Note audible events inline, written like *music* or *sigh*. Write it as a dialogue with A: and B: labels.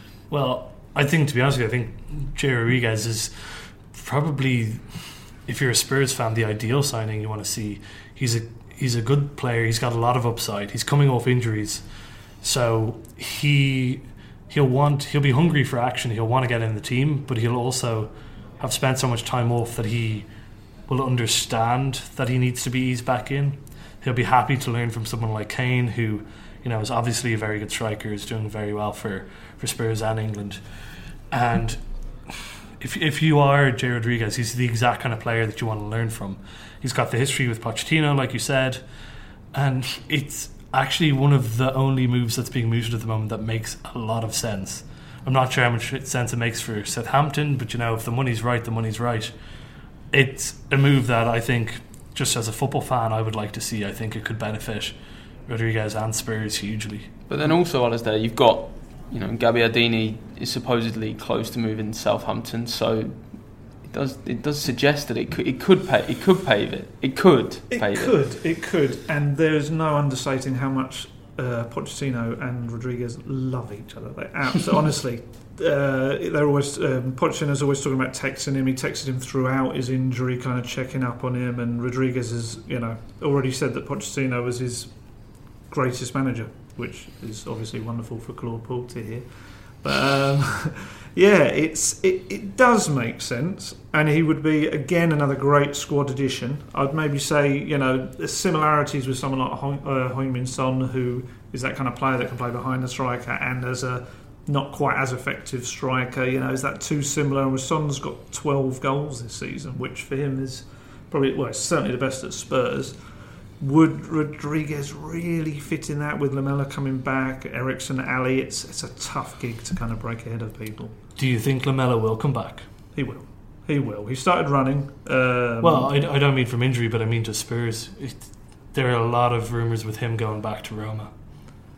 A: Well, I think to be honest with you, I think Jay Rodriguez is probably, if you're a Spurs fan, the ideal signing you want to see. He's a he's a good player. He's got a lot of upside. He's coming off injuries, so he he'll want he'll be hungry for action. He'll want to get in the team, but he'll also have spent so much time off that he will understand that he needs to be eased back in. He'll be happy to learn from someone like Kane, who you know is obviously a very good striker, is doing very well for, for Spurs and England. And if if you are Jay Rodriguez, he's the exact kind of player that you want to learn from. He's got the history with Pochettino, like you said, and it's actually one of the only moves that's being mooted at the moment that makes a lot of sense. I'm not sure how much sense it makes for Southampton, but you know, if the money's right, the money's right. It's a move that I think, just as a football fan, I would like to see. I think it could benefit Rodriguez and Spurs hugely.
B: But then also, Alasdair, you've got, you know, Gabbiadini is supposedly close to moving to Southampton, so it does it does suggest that it could it could pay it could pave it it could
C: It
B: pave
C: could, it could, and there's no understating how much uh, Pochettino and Rodriguez love each other. They absolutely, honestly, *laughs* uh, they're always um, Pochettino's always talking about texting him. He texted him throughout his injury, kind of checking up on him, and Rodriguez has, you know, already said that Pochettino was his greatest manager, which is obviously wonderful for Claude Puel to hear. But um, *laughs* Yeah, it's it, it does make sense, and he would be again another great squad addition. I'd maybe say you know the similarities with someone like Hong, uh, Heung-min Son, who is that kind of player that can play behind the striker and as a not quite as effective striker. You know, is that too similar? And Son's got 12 goals this season, which for him is probably well, it's certainly the best at Spurs. Would Rodriguez really fit in that with Lamela coming back, Eriksen, Alli? It's it's a tough gig to kind of break ahead of people.
A: Do you think Lamella will come back?
C: He will. He will. He started running. Um,
A: well, I, I, don't mean from injury, but I mean to Spurs. It, there are a lot of rumours with him going back to Roma.